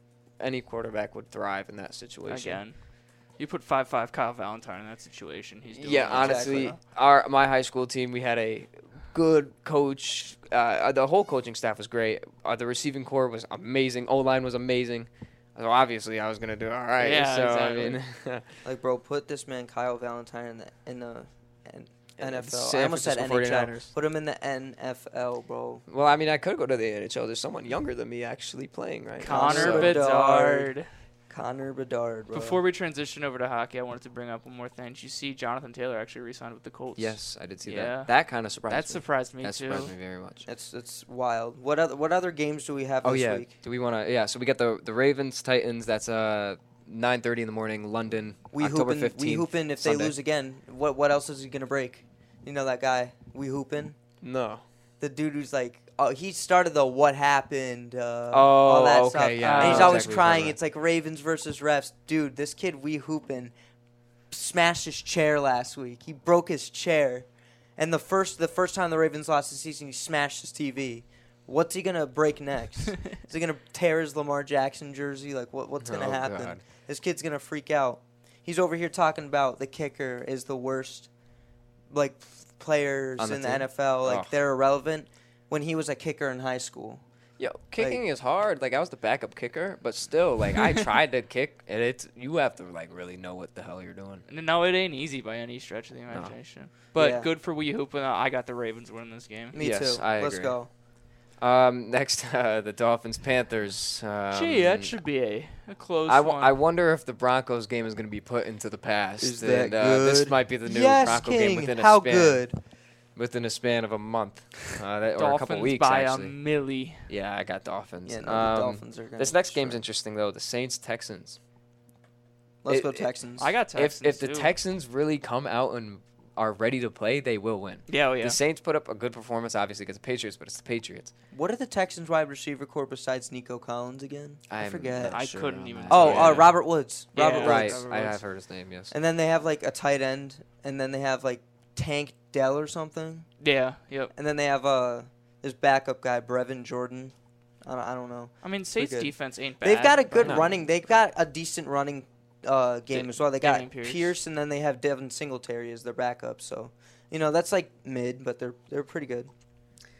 any quarterback would thrive in that situation. again. You put five five Kyle Valentine in that situation. He's doing Yeah, it. honestly, our my high school team, we had a good coach. Uh, the whole coaching staff was great. Uh, the receiving core was amazing. O line was amazing. So obviously, I was gonna do all right. Yeah, so I exactly. mean, Like bro, put this man Kyle Valentine in the in the N- In the NFL. San I almost said Francisco NHL. 49ers. Put him in the NFL, bro. well, I mean, I could go to the NHL. There's someone younger than me actually playing right Connor now. so- Bid- Bedard. Connor Bedard, bro. Before we transition over to hockey, I wanted to bring up one more thing. Did you see Jonathan Taylor actually re-signed with the Colts? Yes, I did see Yeah. that. That kind of surprised That me. surprised me that too. surprised me very much. it's it's wild. What other what other games do we have Oh this yeah. week? Do we want to? Yeah. So we got the the Ravens Titans. That's uh 9:30 in the morning, London, We October hoopin', 15th. we hoopin' if Sunday. they lose again. What what else is he gonna break? You know that guy. We hoopin'. No. the dude who's like, oh, he started the what happened, uh, Oh, all that okay, stuff. yeah, and he's I know exactly what always you're talking crying. about. It's like Ravens versus refs. Dude, this kid, we hooping, smashed his chair last week. He broke his chair, and the first the first time the Ravens lost the season, he smashed his TV. What's he gonna break next? Is he gonna tear his Lamar Jackson jersey? Like what what's gonna Oh, happen? God. This kid's gonna freak out. He's over here talking about the kicker is the worst, like players On the in the team? NFL. Like Ugh. they're irrelevant. When he was a kicker in high school, Yo, kicking is hard. Like I was the backup kicker, but still, like I tried to kick, and it's you have to like really know what the hell you're doing. N- No, it ain't easy by any stretch of the imagination. But Yeah. good for We Hoop. and I got the Ravens winning this game. me Yes, too. I Let's agree. go. Um, next, uh, the Dolphins Panthers. Um, Gee, that should be a, a close I, one. w- I wonder if the Broncos game is going to be put into the past. Is and, that Uh, this good? might be the new yes, Bronco King. game within a how span good? within a span of a month uh, that, or a Dolphins couple weeks by actually. a milli. yeah, I got Dolphins. Yeah, no, Um, the Dolphins are gonna This next destroy. game's interesting though. The Saints Texans. Let's it- go it- Texans. I got Texans if if the too. Texans really come out and are ready to play, they will win. yeah, oh, yeah. The Saints put up a good performance, obviously, against the Patriots, but it's the Patriots. what are the Texans wide receiver core besides Nico Collins again? I I'm forget. not I sure couldn't on even that. oh, Yeah. uh, Robert Woods. Yeah, Robert Right, Woods. I Woods. have heard his name. Yes. And then they have like a tight end, and then they have like Tank Dell or something, yeah, yep. and then they have uh this backup guy Brevin Jordan. I don't, I don't know. I mean, Saints good. defense ain't bad. They've got a but good no. running. They've got a decent running uh, game Da- as well. They got Damian Pierce. Pierce. and then they have Devin Singletary as their backup. So, you know, that's like mid, but they're they're pretty good.